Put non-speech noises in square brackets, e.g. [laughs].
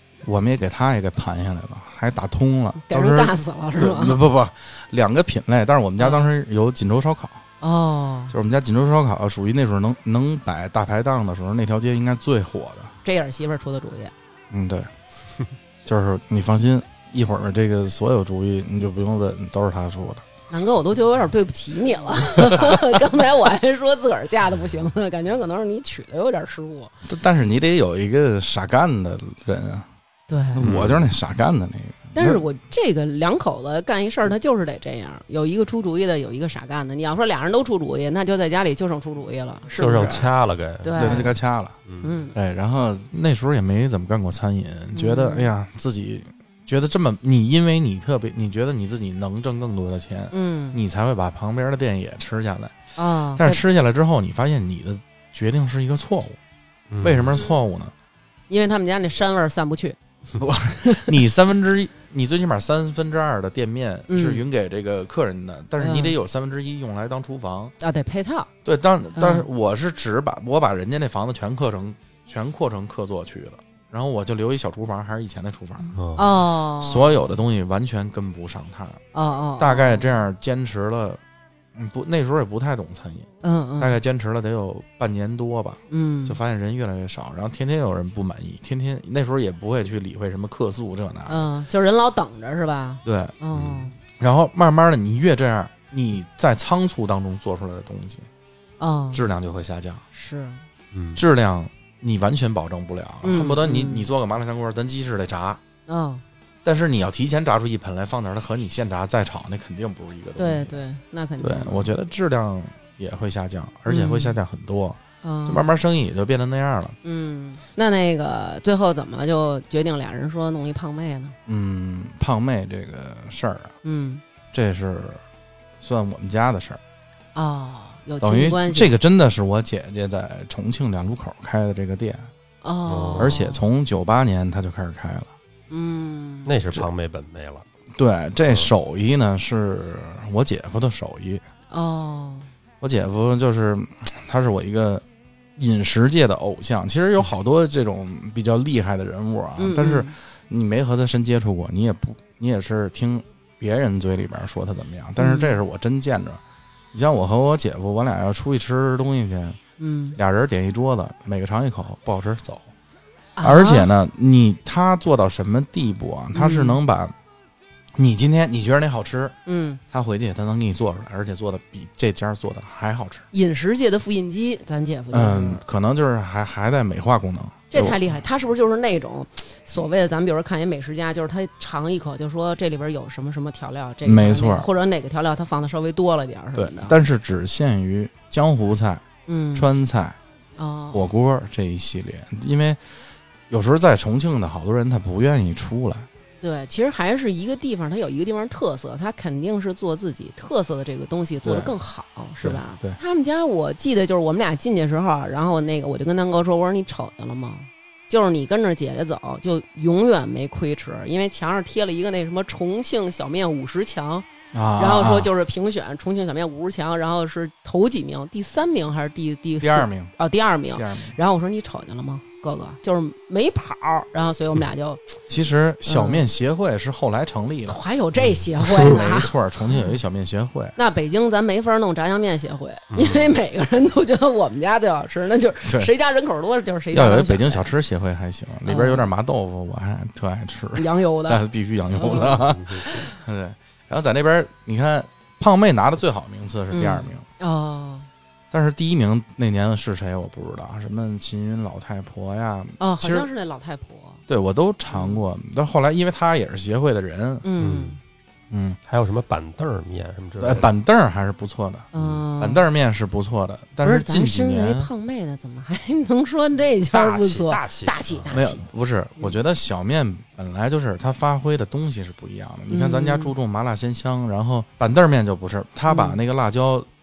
我们也给他也给盘下来了，还打通了。给当人时尬死了是不吗？嗯不不，两个品类，但是我们家当时有锦州烧烤，哦就，是我们家锦州烧烤属于那时候能能摆大排档的时候，那条街应该最火的。这也是媳妇儿出的主意。嗯，对，就是你放心，一会儿这个所有主意你就不用问，都是他出的。南哥，我都觉得有点对不起你了。刚才我还说自个儿嫁的不行呢，感觉可能是你娶的有点失误。但但是你得有一个傻干的人啊，对，我就是那傻干的那个。但是我这个两口子干一事儿，他就是得这样，有一个出主意的，有一个傻干的。你要说俩人都出主意，那就在家里就剩出主意了，是就不啊剩是？掐了该。对对，他就该掐了。嗯，嗯，哎，然后那时候也没怎么干过餐饮，觉得哎呀，自己觉得这么你，因为你特别，你觉得你自己能挣更多的钱，嗯你才会把旁边的店也吃下来。啊，但是吃下来之后，你发现你的决定是一个错误。嗯为什么是错误呢？因为他们家那膻味儿散不去。你三分之一，你最起码三分之二的店面嗯是匀给这个客人的，但是你嗯得有三分之一用来当厨房。啊，得配套，对，当但是嗯我是只把我把人家那房子全课程全扩成客座去了，然后我就留一小厨房，还是以前的厨房。嗯哦，所有的东西完全跟不上他，哦哦，大概这样坚持了，嗯，不那时候也不太懂餐饮，嗯大嗯概坚持了得有半年多吧，嗯，就发现人越来越少，然后天天有人不满意，天天那时候也不会去理会什么客诉这那，嗯，就人老等着是吧？对，嗯然后慢慢的你越这样，你在仓促当中做出来的东西哦，质量就会下降，是嗯，质量你完全保证不了，嗯恨不得你嗯你做个麻辣香锅，咱鸡翅得炸。嗯。但是你要提前炸出一盆来放那儿，它和你现炸再炒那肯定不是一个东对西。对，那肯定。对，我觉得质量也会下降，而且会下降很多，嗯，就慢慢生意也就变得那样了。嗯，那那个最后怎么了？就决定俩人说弄一胖妹呢？嗯，胖妹这个事儿啊，嗯，这是算我们家的事儿，哦，有亲等戚于关系这个真的是我姐姐在重庆两路口开的这个店，哦，而且从九八年她就开始开了。嗯，那是胖妹本妹了。对，这嗯手艺呢是我姐夫的手艺，哦，我姐夫就是，他是我一个饮食界的偶像。其实有好多这种比较厉害的人物啊，嗯但是嗯你没和他深接触过，你嗯也不，你也是听别人嘴里边说他怎么样，但是这是我真见着。你像我和我姐夫，我俩要出去吃东西去，嗯，俩人点一桌子，每个尝一口，不好吃走。啊啊而且呢，你他做到什么地步啊？他是嗯能把你今天你觉得那好吃，嗯，他回去他能给你做出来，而且做的比这家做的还好吃。饮食界的复印机，咱姐夫就是。嗯，可能就是还还在美化功能。这就太厉害，他是不是就是那种所谓的咱们比如说看一美食家，就是他尝一口就说这里边有什么什么调料，这个没错那个或者哪个调料他放的稍微多了点儿什对么，的，但是只限于江湖菜、嗯，川菜、哦，火锅这一系列，因为有时候在重庆的好多人他不愿意出来。对，其实还是一个地方，它有一个地方特色，它肯定是做自己特色的这个东西做得对更好，是吧？对对他们家我记得就是我们俩进去的时候，然后那个我就跟南哥说，我说你瞅见了吗？就是你跟着姐姐走，就永远没亏吃，因为墙上贴了一个那什么重庆小面五十强，啊，然后说就是评选重庆小面五十强，然后是头几名，第三名还是第第四第二名，哦，第二名第。二名。然后我说你瞅见了吗，哥哥？就是没跑儿，然后所以我们俩就、其实嗯小面协会是后来成立的，还有哎这协会呢 [laughs] 没。错，重庆有一小面协会。那北京咱没法弄炸酱面协会，嗯因为每个人都觉得我们家最好吃，那就是对谁家人口多就是谁家要能选。有一北京小吃协会还行，里边有点麻豆腐，我还特爱吃，哎羊油的，那必须羊嗯油啊的。嗯对，然后在那边你看，胖妹拿的最好名次是第二名，哦但是第一名那年是谁我不知道，什么秦云老太婆呀，哦，其好实像是那老太婆，对我都尝过。但后来因为她也是协会的人，嗯嗯，还有什么板凳儿面什么之类呃，的，板凳儿还是不错的，嗯，板凳儿面是不错的，但不是近咱几身为年胖妹的，怎么还 [laughs] 能说这家儿大不气错？大气大气大没有气，，不是，我觉得小面本来就是它发挥的东西是不一样的。你看咱家嗯注重麻辣鲜香，然后板凳面就不是，它把嗯那个辣椒